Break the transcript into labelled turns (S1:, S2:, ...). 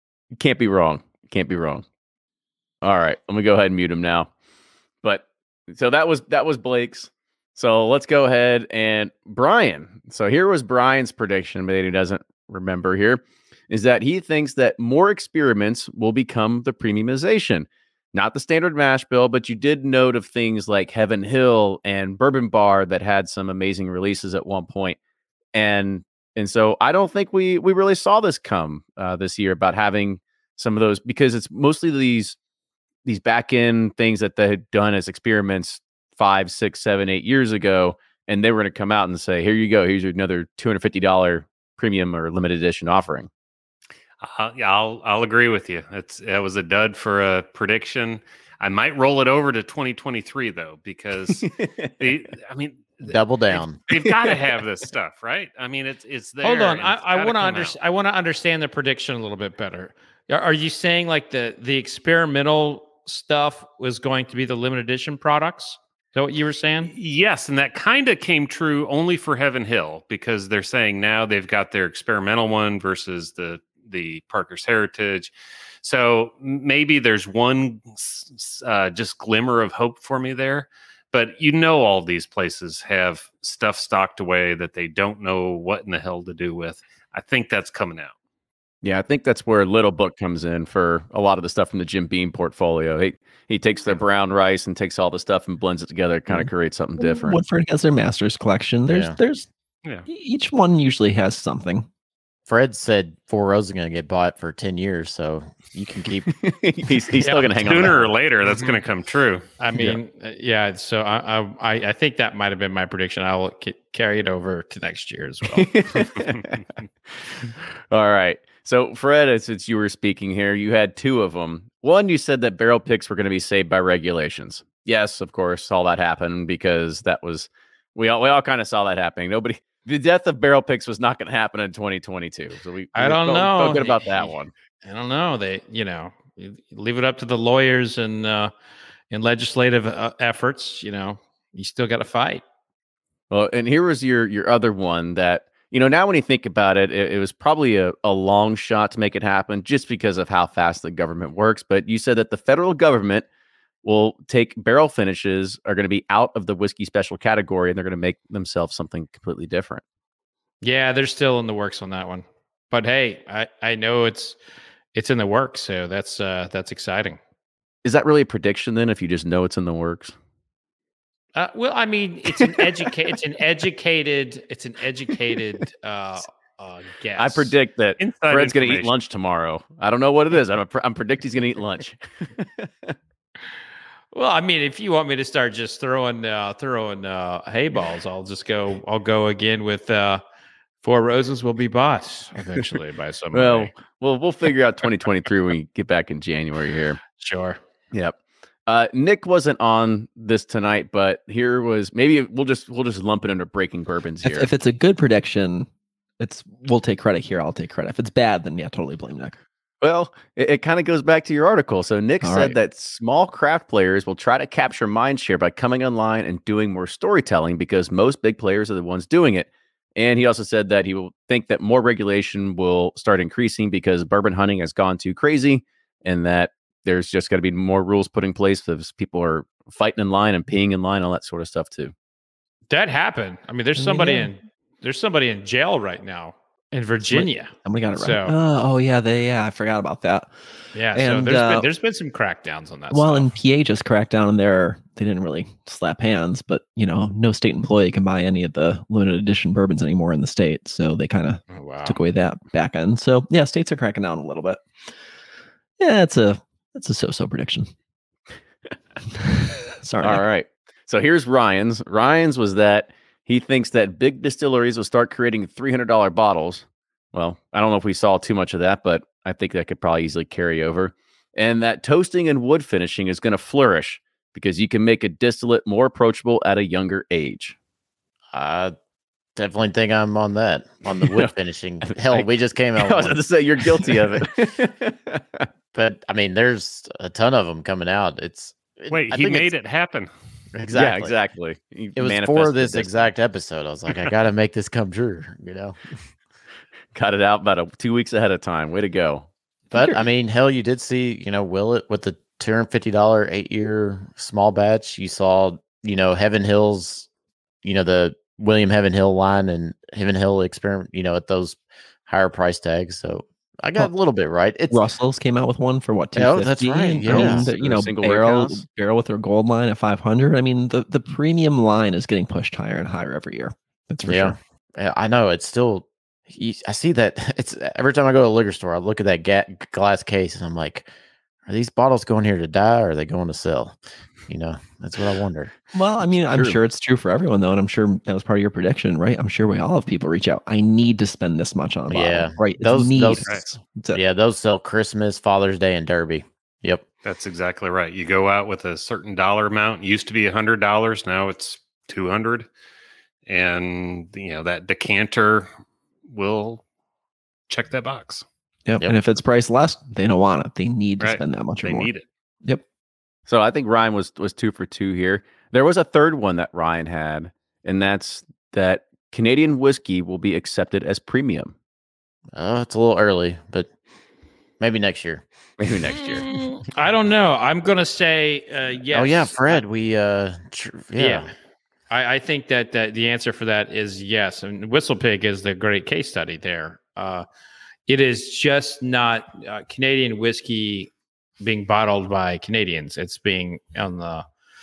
S1: Can't be wrong. Can't be wrong. All right, let me go ahead and mute him now. But so that was that was Blake's. So let's go ahead and Brian. So here was Brian's prediction, but he doesn't remember here, is that he thinks that more experiments will become the premiumization. Not the standard mash bill, but you did note of things like Heaven Hill and Bourbon Bar that had some amazing releases at one point. And And so I don't think we we really saw this come uh, this year about having some of those because it's mostly these these back end things that they had done as experiments five, six, seven, eight years ago, and they were going to come out and say, "Here you go. Here's another two hundred fifty dollar premium or limited edition offering."
S2: Uh, yeah, I'll I'll agree with you. It's it was a dud for a prediction. I might roll it over to 2023 though, because they, I mean,
S3: Double down.
S2: they've got to have this stuff, right? I mean, it's it's there.
S4: Hold on, I, I want to
S2: come
S4: understand. I want to understand the prediction a little bit better. Are- Are you saying like the the experimental stuff was going to be the limited edition products? Is that what you were saying?
S2: Yes, and that kind of came true only for Heaven Hill because they're saying now they've got their experimental one versus the the Parker's Heritage. So maybe there's one s- s- uh, just glimmer of hope for me there. But you know, all these places have stuff stocked away that they don't know what in the hell to do with. I think that's coming out.
S1: Yeah, I think that's where Little Book comes in for a lot of the stuff from the Jim Beam portfolio. He he takes the brown rice and takes all the stuff and blends it together, kind of mm-hmm. creates something different.
S5: Woodford has their masters collection. There's
S3: Yeah.
S5: there's
S2: Yeah.
S5: each one usually has something.
S3: Fred said Four Roses is going to get bought for 10 years, so you can keep.
S1: he's he's still gonna hang on.
S2: Sooner or later, that's going to come true.
S4: I mean, uh, yeah. so I, I I I think that might have been my prediction. I will ca- carry it over to next year as well.
S1: All right. So, Fred, since you were speaking here, you had two of them. One, you said that barrel picks were going to be saved by regulations. Yes, of course, all that happened because that was we all we all kind of saw that happening. Nobody, the death of barrel picks was not going to happen in 2022. So we,
S4: I
S1: we
S4: don't
S1: felt-
S4: know.
S1: Felt good about that one.
S4: I don't know. They, you know, leave it up to the lawyers and uh, and legislative uh, efforts. You know, you still got to fight.
S1: Well, and here was your your other one that you know now when you think about it, it, it was probably a, a long shot to make it happen just because of how fast the government works. But you said that the federal government will take barrel finishes are going to be out of the whiskey special category and they're going to make themselves something completely different.
S4: Yeah, they're still in the works on that one. But hey, I I know it's it's in the works, so that's uh that's exciting.
S1: Is that really a prediction then? If you just know it's in the works,
S4: Uh, well, I mean, it's an educate, it's an educated, it's an educated uh, uh, guess.
S1: I predict that
S2: Inside
S1: Fred's going to eat lunch tomorrow. I don't know what it is. I'm a, I'm predict he's going to eat lunch.
S4: Well, I mean, if you want me to start just throwing uh, throwing uh, hay balls, I'll just go. I'll go again with uh, Four Roses will be bought eventually by somebody.
S1: well, well, we'll figure out 2023 when we get back in January here.
S4: sure.
S1: Yep. Uh, Nick wasn't on this tonight, but here was maybe we'll just we'll just lump it under breaking bourbons
S5: If,
S1: here.
S5: if it's a good prediction, it's we'll take credit here. I'll take credit. If it's bad, then yeah, totally blame Nick.
S1: Well, it, it kind of goes back to your article. So Nick
S5: All
S1: said
S5: right.
S1: that small craft players will try to capture mind share by coming online and doing more storytelling because most big players are the ones doing it. And he also said that he will think that more regulation will start increasing because bourbon hunting has gone too crazy and that there's just got to be more rules put in place because people are fighting in line and peeing in line, all that sort of stuff too.
S4: That happened. I mean, there's somebody
S5: yeah.
S4: in there's somebody in jail right now in Virginia.
S5: Somebody got it right.
S4: So-
S5: oh, oh, yeah, they yeah, I forgot about that.
S4: Yeah, so
S5: And,
S4: there's
S5: uh,
S4: been there's been some crackdowns on that.
S5: well,
S4: stuff.
S5: and PA just cracked down, and there they didn't really slap hands, but you know, no state employee can buy any of the limited edition bourbons anymore in the state, so they kind of
S4: Oh, wow.
S5: took away that back end. So yeah, states are cracking down a little bit. Yeah, it's a it's a so-so prediction. Sorry.
S1: All right. So here's Ryan's. Ryan's was that he thinks that big distilleries will start creating $300 bottles. Well, I don't know if we saw too much of that, but I think that could probably easily carry over. And that toasting and wood finishing is going to flourish because you can make a distillate more approachable at a younger age.
S3: I definitely think I'm on that, on the wood finishing. Hell, we just came out.
S1: I was
S3: with
S1: about to say you're guilty of it.
S3: but I mean, there's a ton of them coming out. It's
S2: Wait,
S3: I
S2: he made it happen.
S3: Exactly.
S1: Yeah, exactly. You
S3: It was for this exact episode. I was like, I got to make this come true. You know.
S1: Cut it out about a, two weeks ahead of time. Way to go.
S3: But I mean, hell, you did see, you know, Willet with the two hundred fifty dollar eight year small batch. You saw, you know, Heaven Hills, you know, the William Heaven Hill line and Heaven Hill experiment, you know, at those higher price tags. So I got a little bit right. It's
S5: Russell's came out with one for what?
S3: Yeah, that's right,
S5: I
S3: yeah.
S5: the- you
S1: For
S5: know,
S1: single
S5: barrel
S1: warehouse.
S5: barrel with their gold line at 500. I mean, the the premium line is getting pushed higher and higher every year. That's for
S3: yeah,
S5: sure.
S3: Yeah, I know. It's still I see that it's every time I go to a liquor store, I look at that ga- glass case and I'm like, are these bottles going here to die or are they going to sell? You know, that's what I wonder.
S5: Well, I mean, I'm
S1: True.
S5: sure it's true for everyone though, and I'm sure that was part of your prediction, right? I'm sure we all have people reach out. I need to spend this much on a bottle,
S3: Yeah,
S5: right? It's
S3: those-
S5: need.
S3: those-
S2: Right.
S5: A-
S3: Yeah, those sell Christmas, Father's Day, and Derby. Yep.
S2: That's exactly right. You go out with a certain dollar amount. It used to be a hundred dollars. Now it's two hundred, and you know that decanter will check that box.
S5: Yep.
S3: Yep.
S5: And if it's priced less, they don't want it. They need to
S2: Right.
S5: spend that much or
S2: They
S5: more.
S2: need it.
S5: Yep.
S1: So I think Ryan was was two for two here. There was a third one that Ryan had, and that's that Canadian whiskey will be accepted as premium.
S3: Oh, it's a little early, but maybe next year.
S1: Maybe next year.
S4: I don't know. I'm gonna say uh, yes.
S3: Oh yeah, Fred. We uh, tr- yeah.
S4: Yeah. I, I think that, that the answer for that is yes. And Whistle Pig is the great case study there. Uh, it is just not uh, Canadian whiskey being bottled by Canadians. It's being on the